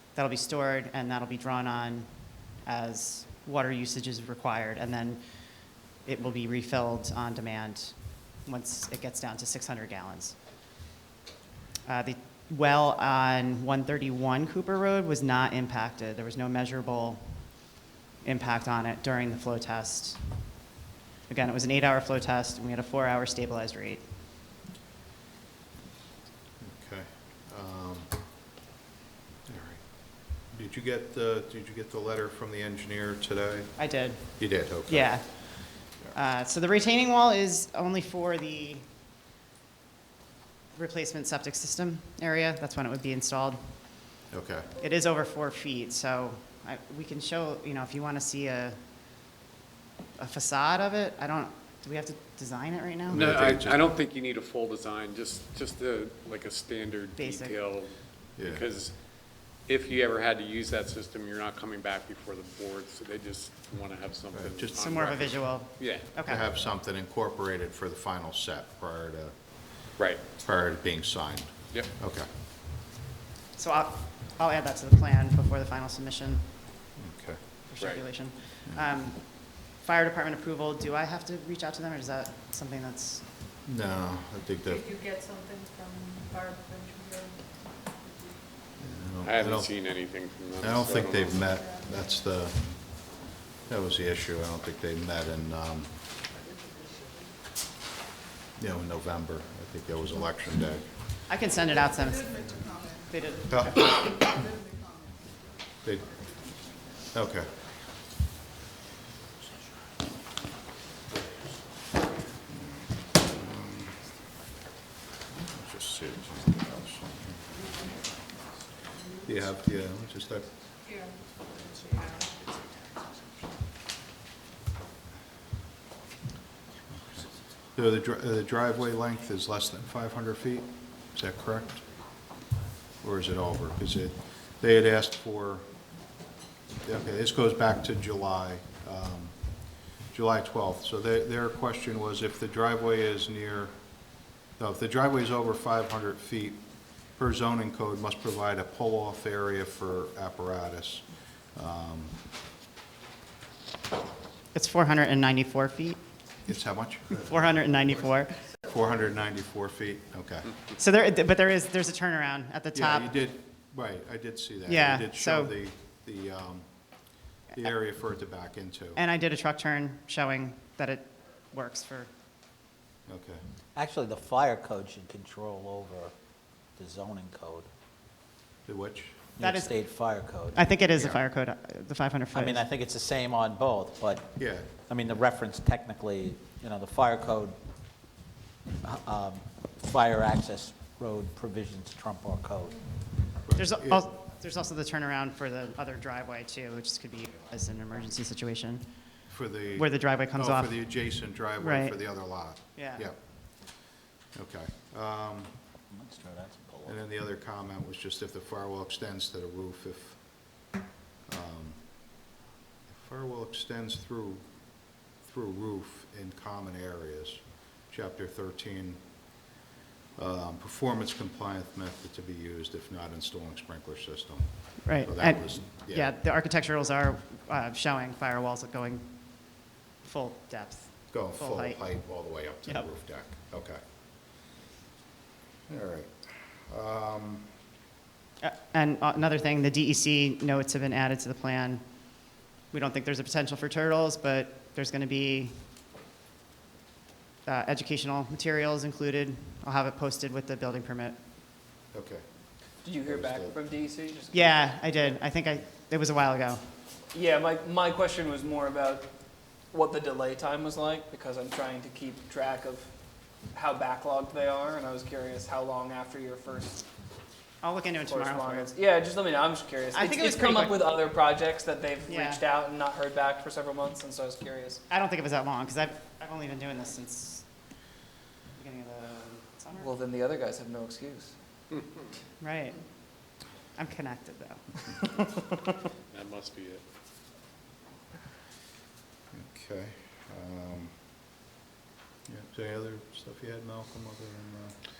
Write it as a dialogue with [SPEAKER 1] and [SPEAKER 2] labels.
[SPEAKER 1] That'll be stored and that'll be drawn on as water usage is required. And then it will be refilled on demand once it gets down to 600 gallons. Uh, The well on 131 Cooper Road was not impacted. There was no measurable impact on it during the flow test. Again, it was an eight-hour flow test, and we had a four-hour stabilized rate.
[SPEAKER 2] Okay. um, All right. Did you get the, did you get the letter from the engineer today?
[SPEAKER 1] I did,
[SPEAKER 2] You did, okay.
[SPEAKER 1] yeah. Uh, So the retaining wall is only for the replacement septic system area. That's when it would be installed.
[SPEAKER 2] Okay,
[SPEAKER 1] It is over four feet, so I, we can show, you know, if you want to see a, a facade of it, I don't, do we have to design it right now?
[SPEAKER 2] No.
[SPEAKER 3] No,
[SPEAKER 2] I
[SPEAKER 3] I,
[SPEAKER 2] think
[SPEAKER 3] I don't think you need a full design, just, just a, like a standard
[SPEAKER 1] Basic.
[SPEAKER 3] detail.
[SPEAKER 2] Yeah.
[SPEAKER 3] Because if you ever had to use that system, you're not coming back before the board, so they just want to have something.
[SPEAKER 2] Right, just-
[SPEAKER 3] on
[SPEAKER 1] So more of a
[SPEAKER 3] record.
[SPEAKER 1] visual,
[SPEAKER 3] Yeah,
[SPEAKER 2] to
[SPEAKER 1] okay,
[SPEAKER 2] have something incorporated for the final set prior to,
[SPEAKER 3] right,
[SPEAKER 2] prior to being signed.
[SPEAKER 3] yep.
[SPEAKER 2] Okay,
[SPEAKER 1] so I'll, I'll add that to the plan before the final submission
[SPEAKER 2] okay.
[SPEAKER 1] for
[SPEAKER 3] Right.
[SPEAKER 1] circulation. Um, Fire department approval, do I have to reach out to them, or is that something that's,
[SPEAKER 2] No, I think that,
[SPEAKER 4] Did you get something from Barb Benjamin?
[SPEAKER 2] don't-
[SPEAKER 3] I
[SPEAKER 2] don't-
[SPEAKER 3] haven't seen anything from them.
[SPEAKER 2] I don't
[SPEAKER 3] so
[SPEAKER 2] think they've
[SPEAKER 3] know.
[SPEAKER 2] met, that's the, that was the issue, I don't think they met in, um, you know, in November, I think that was election day.
[SPEAKER 1] I can send it out to them. They did,
[SPEAKER 2] Oh. They- Okay, just see if there's anything else. Do you have, yeah, let me just, look.
[SPEAKER 4] Here.
[SPEAKER 2] So the dri- the driveway length is less than 500 feet, is that correct? Or is it over? Because it, they had asked for, okay, this goes back to July, um, July 12th. So their, their question was if the driveway is near, no, if the driveway is over 500 feet, per zoning code must provide a pull-off area for apparatus.
[SPEAKER 1] it's 494 feet,
[SPEAKER 2] It's how much?
[SPEAKER 1] 494.
[SPEAKER 2] 494 feet, okay.
[SPEAKER 1] So there, but there is, there's a turnaround at the top.
[SPEAKER 2] Yeah, you did, right, I did see that.
[SPEAKER 1] Yeah,
[SPEAKER 2] You did show
[SPEAKER 1] so-
[SPEAKER 2] the, the, um, the area for it to back into.
[SPEAKER 1] And I did a truck turn showing that it works for,
[SPEAKER 2] Okay,
[SPEAKER 5] Actually, the fire code should control over the zoning code,
[SPEAKER 2] the which,
[SPEAKER 5] New
[SPEAKER 1] That
[SPEAKER 5] York
[SPEAKER 1] is-
[SPEAKER 5] State Fire Code.
[SPEAKER 1] I think it is the
[SPEAKER 2] Yeah.
[SPEAKER 1] fire code, uh, the 500 foot.
[SPEAKER 5] I mean, I think it's the same on both, but,
[SPEAKER 2] yeah,
[SPEAKER 5] I mean, the reference technically, you know, the fire code, uh, um, fire access road provisions trump our code.
[SPEAKER 1] There's
[SPEAKER 2] Yeah.
[SPEAKER 1] also, there's also the turnaround for the other driveway too, which could be as an emergency situation.
[SPEAKER 2] for the.
[SPEAKER 1] Where the driveway comes
[SPEAKER 2] oh,
[SPEAKER 1] off.
[SPEAKER 2] for the adjacent driveway
[SPEAKER 1] Right.
[SPEAKER 2] for the other lot.
[SPEAKER 1] Yeah.
[SPEAKER 2] Yep. Okay, um,
[SPEAKER 5] Let's try that to pull
[SPEAKER 2] and
[SPEAKER 5] up.
[SPEAKER 2] then the other comment was just if the firewall extends to the roof, if, um, if firewall extends through, through roof in common areas, chapter thirteen um, performance compliance method to be used if not installing sprinkler system.
[SPEAKER 1] Right.
[SPEAKER 2] So
[SPEAKER 1] and-
[SPEAKER 2] that was,
[SPEAKER 1] Yeah,
[SPEAKER 2] yeah,
[SPEAKER 1] the architecturals are uh, showing firewalls going full depth.
[SPEAKER 2] going full
[SPEAKER 1] height.
[SPEAKER 2] height all the way up to the
[SPEAKER 1] Yep.
[SPEAKER 2] roof deck, okay. All right.
[SPEAKER 1] Uh, And uh, another thing, the DEC notes have been added to the plan. We don't think there's a potential for turtles, but there's going to be uh, educational materials included. I'll have it posted with the building permit.
[SPEAKER 2] Okay,
[SPEAKER 6] Did you hear
[SPEAKER 2] There's
[SPEAKER 6] back
[SPEAKER 2] the-
[SPEAKER 6] from DC? Just-
[SPEAKER 1] Yeah, I did. I think I, it was a while ago.
[SPEAKER 6] Yeah, my, my question was more about what the delay time was like, because I'm trying to keep track of how backlogged they are, and I was curious how long after your first
[SPEAKER 1] I'll look into it tomorrow. for
[SPEAKER 6] correspondence.
[SPEAKER 1] you.
[SPEAKER 6] Yeah, just let me know, I'm just curious.
[SPEAKER 1] I think
[SPEAKER 6] It's-
[SPEAKER 1] it was
[SPEAKER 6] It's come
[SPEAKER 1] pretty
[SPEAKER 6] up
[SPEAKER 1] quick.
[SPEAKER 6] with other projects that they've
[SPEAKER 1] Yeah.
[SPEAKER 6] reached out and not heard back for several months, and so I was curious.
[SPEAKER 1] I don't think it was that long, because I've, I've only been doing this since beginning of the summer.
[SPEAKER 6] Well, then the other guys have no excuse.
[SPEAKER 1] Right. I'm connected, though.
[SPEAKER 3] That must be it.
[SPEAKER 2] okay. um, Yeah, is there any other stuff you had, Malcolm, other than, uh?